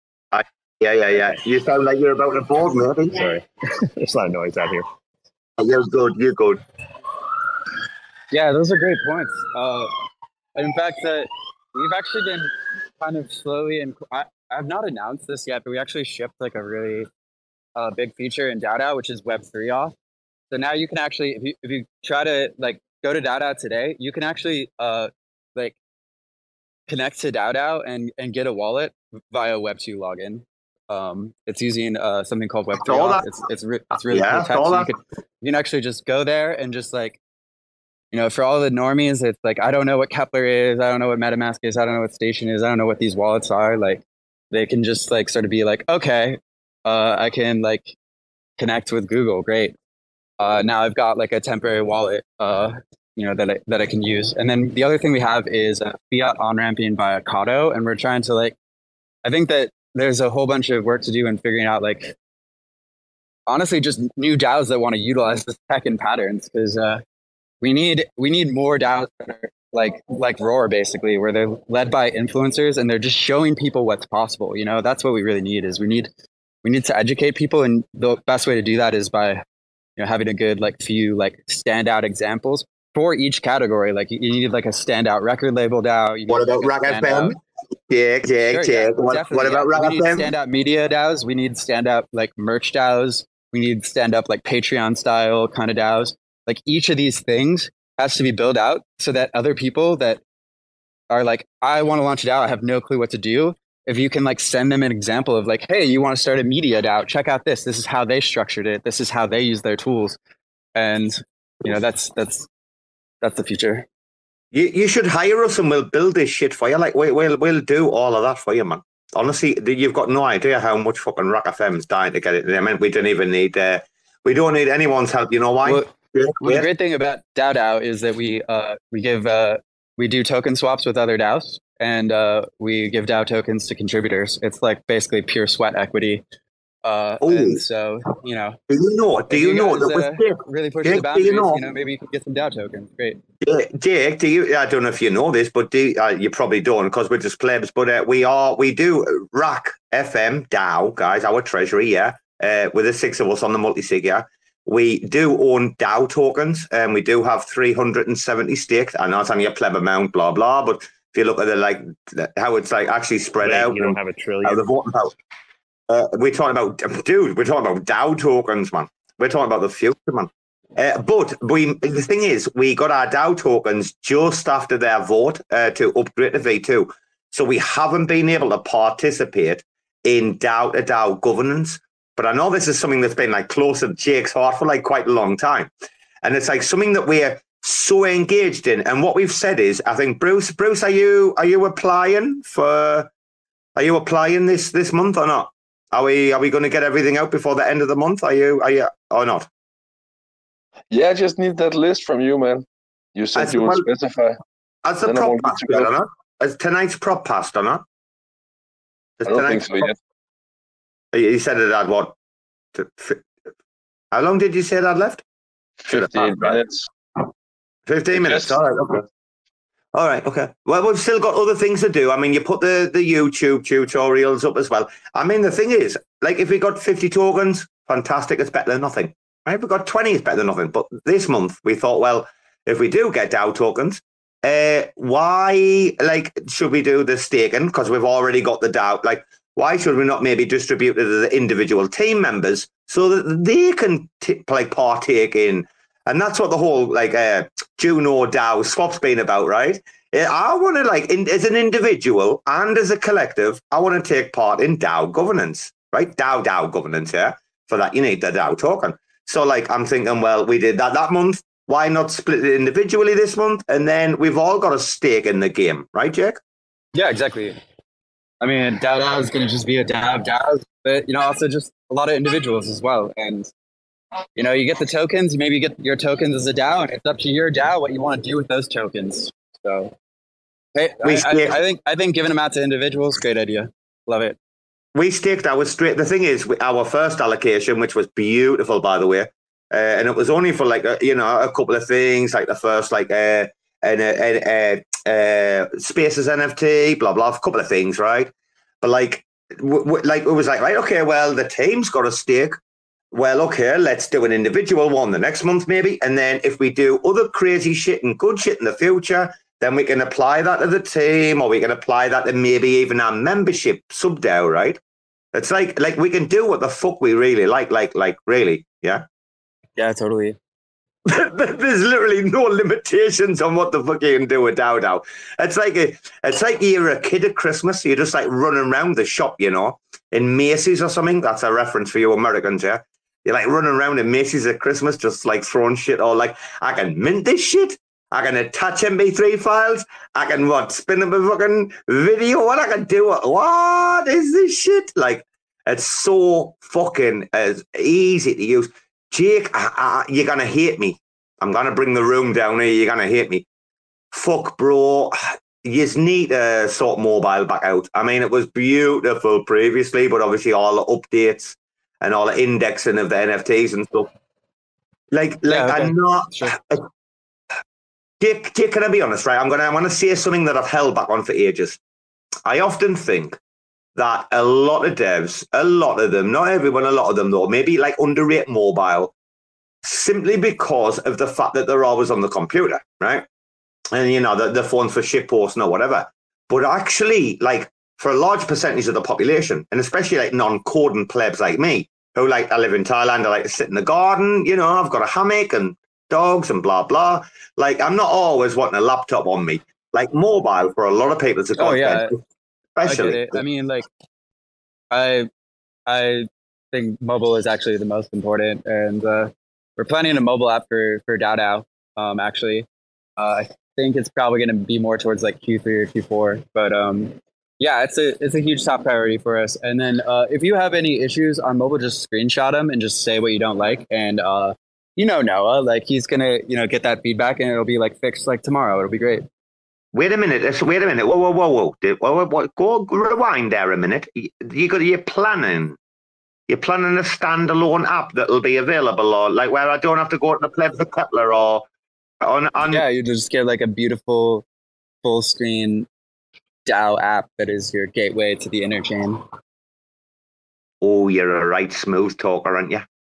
Yeah, yeah, yeah. You sound like you're about to board, maybe. Sorry, there's a lot of noise out here. You're good. You're good. Yeah, those are great points. Uh, in fact, uh, we've actually been kind of slowly and I, I've not announced this yet, but we actually shipped like a really uh, big feature in DAO DAO, which is Web three auth. So now you can actually, if you if you try to like go to DAO DAO today, you can actually uh like connect to DAO DAO and and get a wallet via Web two login. Um, it's using uh, something called Web three. It's it's re- it's really yeah, cool So you, could, you can actually just go there and just like, you know, for all the normies, it's like I don't know what Keplr is, I don't know what MetaMask is, I don't know what Station is, I don't know what these wallets are. Like, they can just like sort of be like, okay, uh, I can like connect with Google. Great. Uh, now I've got like a temporary wallet, uh, you know, that I, that I can use. And then the other thing we have is fiat on ramping via Kado, and we're trying to like, I think that there's a whole bunch of work to do in figuring out like honestly just new DAOs that want to utilize this tech and patterns because uh, we need we need more DAOs that are like like Roar basically where they're led by influencers and they're just showing people what's possible. You know, that's what we really need is we need we need to educate people and the best way to do that is by you know having a good like few like standout examples for each category. Like you need like a standout record label DAO. what about RAC FM? Yeah, yeah, sure, yeah. What, what about yeah. We need standout media DAOs. We need standout like merch DAOs. We need stand up like Patreon style kind of DAOs. Like each of these things has to be built out so that other people that are like, I want to launch a DAO, I have no clue what to do. If you can like send them an example of like, hey, you want to start a media DAO, check out this. This is how they structured it. This is how they use their tools. And you know, that's that's that's the future. You you should hire us and we'll build this shit for you. Like we we'll we'll do all of that for you, man. Honestly, you've got no idea how much fucking RAC FM is dying to get it. I mean, we don't even need uh, we don't need anyone's help. You know why? Well, well, the great thing about DAO DAO is that we uh, we give uh, we do token swaps with other DAOs, and uh, we give DAO tokens to contributors. It's like basically pure sweat equity. Uh, and so you know, do you know? Do you, you, know guys, that uh, really push the boundaries? You know? you know? maybe you can get some DAO tokens. Great. Dick. do you? I don't know if you know this, but do uh, you probably don't because we're just plebs. But uh, we are we do RAC FM DAO guys, our treasury, yeah. Uh, with the six of us on the multi sig, yeah. We do own DAO tokens, and we do have 370 staked. I know it's only a pleb amount, blah blah. But if you look at the like how it's like actually spread Wait, out, you don't have a trillion. How the voting power. Uh, we're talking about, dude. We're talking about DAO tokens, man. We're talking about the future, man. Uh, but we, the thing is, we got our DAO tokens just after their vote uh, to upgrade to V2. So we haven't been able to participate in DAO to DAO governance. But I know this is something that's been like close to Jake's heart for like quite a long time. And it's like something that we're so engaged in. And what we've said is, I think Bruce, Bruce, are you are you applying for are you applying this this month or not? Are we are we going to get everything out before the end of the month? Are you are you or not? Yeah, I just need that list from you, man. You said as you would well, specify. As the prop passed or not? As tonight's prop passed or not? I don't think so yet. Oh, you said it had what? How long did you say that left? 15 minutes. 15 minutes. All right. Okay. All right. Okay. Well, we've still got other things to do. I mean, you put the, the YouTube tutorials up as well. I mean, the thing is, like, if we got 50 tokens, fantastic. It's better than nothing. Right? If we got 20, it's better than nothing. But this month, we thought, well, if we do get DAO tokens, uh, why, like, should we do the staking? Because we've already got the DAO. Like, why should we not maybe distribute it to the individual team members so that they can t- like partake in? And that's what the whole like uh, Juno DAO swap's been about, right? I want to like in, as an individual and as a collective, I want to take part in DAO governance, right? DAO DAO governance, yeah. For that, you need the DAO token. So like I'm thinking, well, we did that that month. Why not split it individually this month? And then we've all got a stake in the game, right, Jake? Yeah, exactly. I mean, DAO DAO is going to just be a DAO of DAOs, but you know, also just a lot of individuals as well. And you know, you get the tokens, maybe you get your tokens as a DAO, and it's up to your DAO what you want to do with those tokens. So, hey, I, I, I, think I think giving them out to individuals, great idea. Love it. We staked our straight. The thing is, our first allocation, which was beautiful, by the way, uh, and it was only for like a, you know a couple of things, like the first like uh, and uh, uh, Spaces NFT, blah blah, a couple of things, right? But like, w- w- like it was like, right, okay, well, the team's got a stake. Well, okay, let's do an individual one the next month, maybe, and then if we do other crazy shit and good shit in the future, then we can apply that to the team, or we can apply that to maybe even our membership sub DAO, right? It's like like we can do what the fuck we really like, like like really, yeah. Yeah, totally. There's literally no limitations on what the fuck you can do with DAO DAO. It's like a, it's like you're a kid at Christmas. You're just like running around the shop, you know, in Macy's or something. That's a reference for you Americans, yeah. You're like running around in Macy's at Christmas, just like throwing shit. Or like, I can mint this shit. I can attach MP3 files. I can what spin up a fucking video. What I can do? What is this shit? Like, it's so fucking as easy to use. Jake, I, I, you're gonna hate me. I'm gonna bring the room down here. You're gonna hate me. Fuck, bro. You just need to sort mobile back out. I mean, it was beautiful previously, but obviously all the updates and all the indexing of the NFTs and stuff. Like, like yeah, okay. I'm not. Sure. Jake, can I be honest? Right, I'm gonna. I want to say something that I've held back on for ages. I often think that a lot of devs, a lot of them, not everyone, a lot of them though, maybe like underrate mobile simply because of the fact that they're always on the computer, right? And you know, the, the phones for shit posting or whatever. But actually, like for a large percentage of the population, and especially like non-coding plebs like me, who like I live in Thailand, I like to sit in the garden, you know, I've got a hammock and dogs and blah blah. Like I'm not always wanting a laptop on me. Like mobile for a lot of people is a Oh yeah, godsend, I especially. I mean, like, I I think mobile is actually the most important, and uh, we're planning a mobile app for for DAO DAO. Um, actually, uh, I think it's probably going to be more towards like Q3 or Q4, but um, yeah, it's a it's a huge top priority for us. And then uh, if you have any issues on mobile, just screenshot them and just say what you don't like, and uh, you know Noah, like he's gonna you know get that feedback, and it'll be like fixed like tomorrow. It'll be great. Wait a minute. Wait a minute. Whoa, whoa, whoa, whoa. Whoa, whoa, whoa. Go rewind there a minute. You got you're planning. You're planning a standalone app that'll be available, or like where I don't have to go to the plebs of Cutler, or on on. Yeah, you just get like a beautiful full screen DAO app that is your gateway to the interchain. Oh, you're a right smooth talker, aren't you?